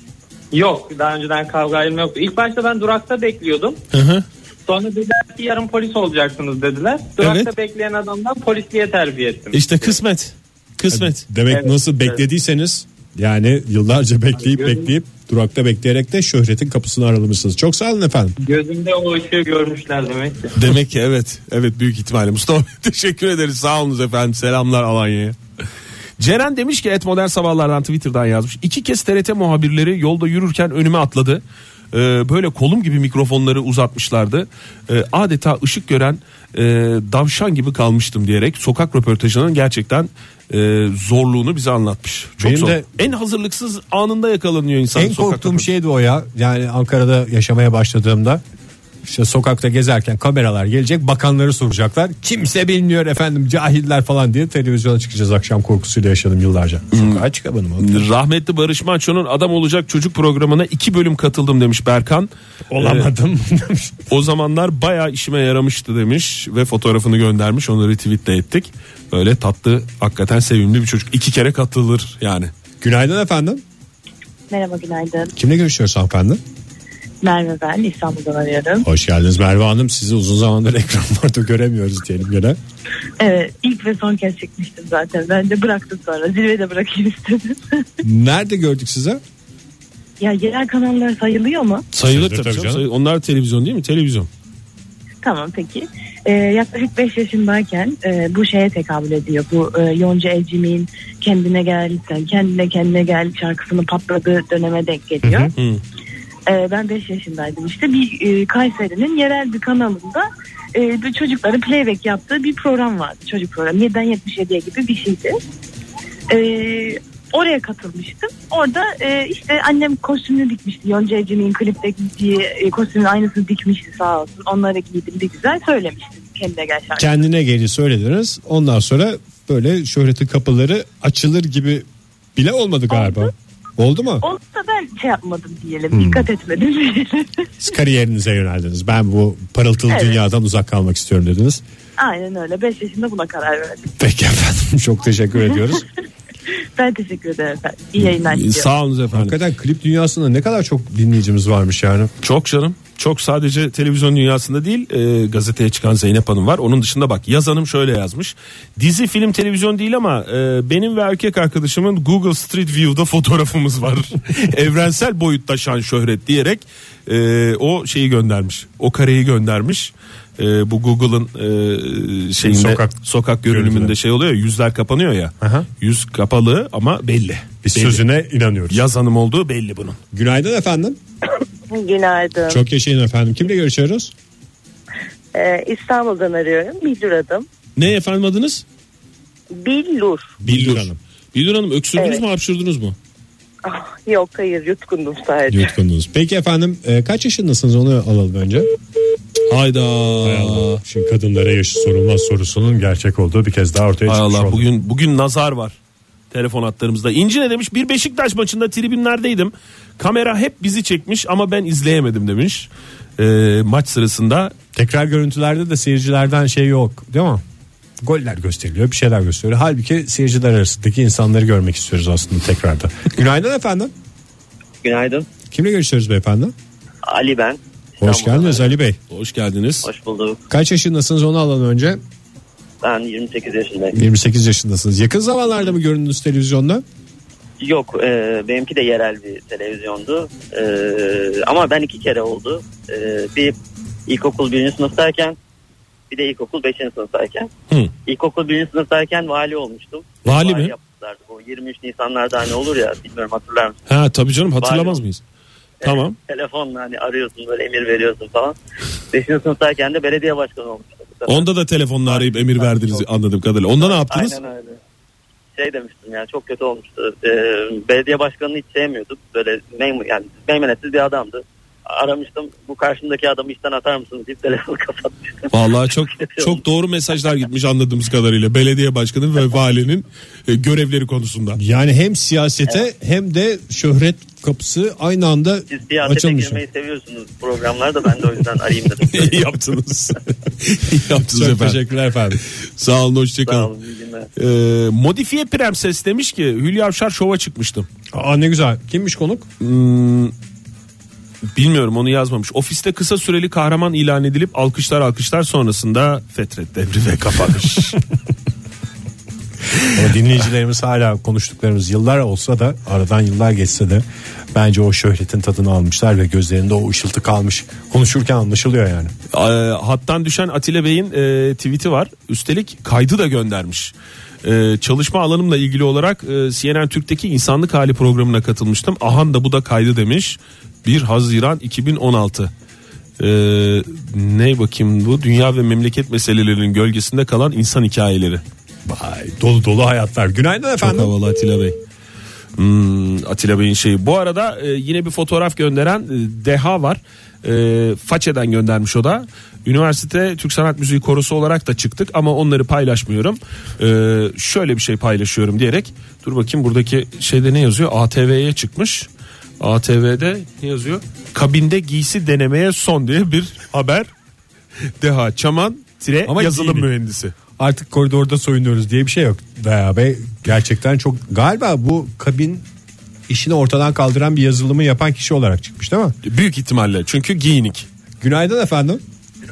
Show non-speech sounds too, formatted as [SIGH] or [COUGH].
Yok daha önceden kavga ayrılma yoktu. İlk başta ben durakta bekliyordum. Sonra dediler ki yarın polis olacaksınız dediler. Durakta Evet. bekleyen adamdan polisliğe terbiye ettim. İşte kısmet. Kısmet. Demek Evet, nasıl evet. beklediyseniz yani yıllarca bekleyip bekleyip durakta bekleyerek de şöhretin kapısını aralamışsınız. Çok sağ olun efendim. Gözümde o ışığı görmüşler demek ki. Demek ki evet. Evet büyük ihtimalle. Mustafa Bey [LAUGHS] teşekkür ederiz. Sağ olunuz efendim. Selamlar Alanya'ya. Ceren demiş ki et modern sabahlardan Twitter'dan yazmış. İki kez TRT muhabirleri yolda yürürken önüme atladı. Ee, böyle kolum gibi mikrofonları uzatmışlardı. Ee, adeta ışık gören e, davşan gibi kalmıştım diyerek sokak röportajının gerçekten e, zorluğunu bize anlatmış. Çok Benim zor. de- en hazırlıksız anında yakalanıyor insan. en sokak korktuğum röportajı. şeydi o ya. Yani Ankara'da yaşamaya başladığımda işte sokakta gezerken kameralar gelecek bakanları soracaklar. Kimse bilmiyor efendim cahiller falan diye televizyona çıkacağız akşam korkusuyla yaşadım yıllarca. Hmm. Sokağa çıkamadım oğlum. Rahmetli Barış Manço'nun Adam Olacak Çocuk programına iki bölüm katıldım demiş Berkan. Olamadım. Ee, o zamanlar bayağı işime yaramıştı demiş ve fotoğrafını göndermiş. Onu retweet de ettik. Böyle tatlı hakikaten sevimli bir çocuk. İki kere katılır yani. Günaydın efendim. Merhaba günaydın. Kimle görüşüyoruz hanımefendi? Merve ben İstanbul'dan arıyorum. Hoş geldiniz Merve Hanım. Sizi uzun zamandır [LAUGHS] ekranlarda göremiyoruz diyelim gene. Evet ilk ve son kez çekmiştim zaten. Ben de bıraktım sonra. Zirvede bırakayım istedim. [LAUGHS] Nerede gördük sizi? ya yerel kanallar sayılıyor mu? Sayılır tabii tabii. canım. canım. Sayılır. Onlar televizyon değil mi? Televizyon. Tamam peki. Ee, yaklaşık 5 yaşındayken e, bu şeye tekabül ediyor. Bu e, Yonca Evcimik'in kendine gel, sen kendine kendine gel şarkısının patladığı döneme denk geliyor. Ee, ben 5 yaşındaydım işte. Bir e, Kayseri'nin yerel bir kanalında e, bir çocukların playback yaptığı bir program vardı. Çocuk programı 7'den 77'ye gibi bir şeydi. Ee, oraya katılmıştım. Orada e, işte annem kostümünü dikmişti. Yonca Evcimik'in klipte giydiği e, kostümün aynısını dikmişti sağ olsun. Onları giydim de güzel söylemiştim. Kendine gel şarkı. Kendine geri söylediniz. Ondan sonra böyle şöhretin kapıları açılır gibi bile olmadı galiba. Oldu, mu? Hmm. Onu da ben şey yapmadım diyelim. Dikkat etmedim diyelim. [LAUGHS] Siz kariyerinize yöneldiniz. Ben bu parıltılı Evet. dünyadan uzak kalmak istiyorum dediniz. Aynen öyle. 5 yaşında buna karar verdim. Peki efendim [LAUGHS] çok teşekkür ediyoruz. Ee, Ben teşekkür ederim efendim. [LAUGHS] İyi yayınlar diliyorum. Sağ olun efendim. Hakikaten klip dünyasında ne kadar çok dinleyicimiz varmış yani. Çok canım. Çok sadece televizyon dünyasında değil e, gazeteye çıkan Zeynep Hanım var. Onun dışında bak yazanım şöyle yazmış. Dizi film televizyon değil ama e, benim ve erkek arkadaşımın Google Street View'da fotoğrafımız var. [LAUGHS] Evrensel boyutta şan şöhret diyerek e, o şeyi göndermiş. O kareyi göndermiş. E, bu Google'ın e, şeyinde Sokak- sokak, sokak görünümünde görüntüleri. şey oluyor ya, yüzler kapanıyor ya. Aha. Yüz kapalı ama belli. Biz Belli. sözüne inanıyoruz. Yaz hanım olduğu belli bunun. Günaydın efendim. Günaydın. Çok yaşayın efendim. Kimle görüşüyoruz? Ee, İstanbul'dan arıyorum. Bildur adım. Ne efendim adınız? Billur. Bildur Bildur Hanım. Hanım. Bildur Hanım öksürdünüz Evet. mü hapşurdunuz mu? Ah, yok hayır yutkundum sadece. Yutkundunuz. Peki efendim e, kaç yaşındasınız onu alalım önce. Hayda. Hay Allah, Aa, Şimdi kadınlara yaşı sorulmaz sorusunun gerçek olduğu bir kez daha ortaya çıkmış oldu. bugün bugün nazar var. Telefon hatlarımızda. İnci ne demiş? Bir Beşiktaş maçında tribünlerdeydim. Kamera hep bizi çekmiş ama ben izleyemedim demiş. Ee, maç sırasında Tekrar görüntülerde de seyircilerden şey yok değil mi? Goller gösteriliyor bir şeyler gösteriliyor. Halbuki seyirciler arasındaki insanları görmek istiyoruz aslında [LAUGHS] tekrarda. Günaydın efendim. Günaydın. Kimle görüşüyoruz beyefendi? Ali ben. Hoş İstanbul'dan. geldiniz Ali Bey. hoş geldiniz. Hoş bulduk. Kaç yaşındasınız onu alan önce? Ben 28 yaşındayım. 28 yaşındasınız. Yakın zamanlarda mı göründünüz televizyonda? Yok e, benimki de yerel bir televizyondu. E, ama ben iki kere oldu. E, bir ilkokul birinci sınıftayken bir de ilkokul beşinci sınıftayken. Hı. İlkokul birinci sınıftayken vali olmuştum. Vali mi? yapmışlardı. Bu 23 Nisanlarda hani olur ya bilmiyorum hatırlar mısın? Ha tabii canım hatırlamaz Vay. mıyız? Tamam. Telefonla hani arıyorsun böyle emir veriyorsun falan. Beşinci sınıftayken de belediye başkanı olmuştum. Onda da telefonla arayıp emir verdiniz anladığım kadarıyla. Onda ne yaptınız? Aynen öyle. Şey demiştim yani çok kötü olmuştu. Ee, belediye başkanını hiç sevmiyordum. Böyle memur, yani meymenetsiz bir adamdı. Aramıştım bu karşımdaki adamı işten atar mısınız deyip telefonu [LAUGHS] kapatmıştım. Vallahi çok çok doğru mesajlar gitmiş anladığımız kadarıyla belediye başkanı ve valinin e, görevleri konusunda. Yani hem siyasete hem de şöhret kapısı aynı anda Siz siyasete açılmış. girmeyi seviyorsunuz programlarda ben de o yüzden arayayım dedim. [LAUGHS] İyi [LAUGHS] yaptınız. İyi [LAUGHS] yaptınız Çok efendim. teşekkürler efendim. [LAUGHS] Sağ olun Sağ hoşçakalın. olun, iyi günler. Ee, modifiye Prenses demiş ki Hülya Avşar şova çıkmıştım. Hmm, Aa ne güzel. Kimmiş konuk? Bilmiyorum onu yazmamış. Ofiste kısa süreli kahraman ilan edilip alkışlar alkışlar sonrasında fetret devri ve [LAUGHS] kapanış. Ama dinleyicilerimiz hala konuştuklarımız yıllar olsa da aradan yıllar geçse de bence o şöhretin tadını almışlar ve gözlerinde o ışıltı kalmış. Konuşurken anlaşılıyor yani. Ee, Hattan düşen Atilla Bey'in e, tweet'i var. Üstelik kaydı da göndermiş. Ee, çalışma alanımla ilgili olarak e, CNN Türk'teki insanlık hali programına katılmıştım. Ahan da bu da kaydı demiş. 1 Haziran 2016. Ee, ne bakayım bu dünya ve memleket meselelerinin gölgesinde kalan insan hikayeleri. Vay dolu dolu hayatlar. Günaydın Çok efendim. havalı Atilla Bey. Hmm, Atilla Bey'in şeyi. Bu arada e, yine bir fotoğraf gönderen e, Deha var. E, Façe'den göndermiş o da. Üniversite Türk Sanat Müziği Korosu olarak da çıktık ama onları paylaşmıyorum. E, şöyle bir şey paylaşıyorum diyerek. Dur bakayım buradaki şeyde ne yazıyor? ATV'ye çıkmış. ATV'de ne yazıyor? Kabinde giysi denemeye son diye bir haber. Deha Çaman tire Ama yazılım giyimi. mühendisi. Artık koridorda soyunuyoruz diye bir şey yok. Veya Bey gerçekten çok galiba bu kabin işini ortadan kaldıran bir yazılımı yapan kişi olarak çıkmış değil mi? Büyük ihtimalle çünkü giyinik. Günaydın efendim.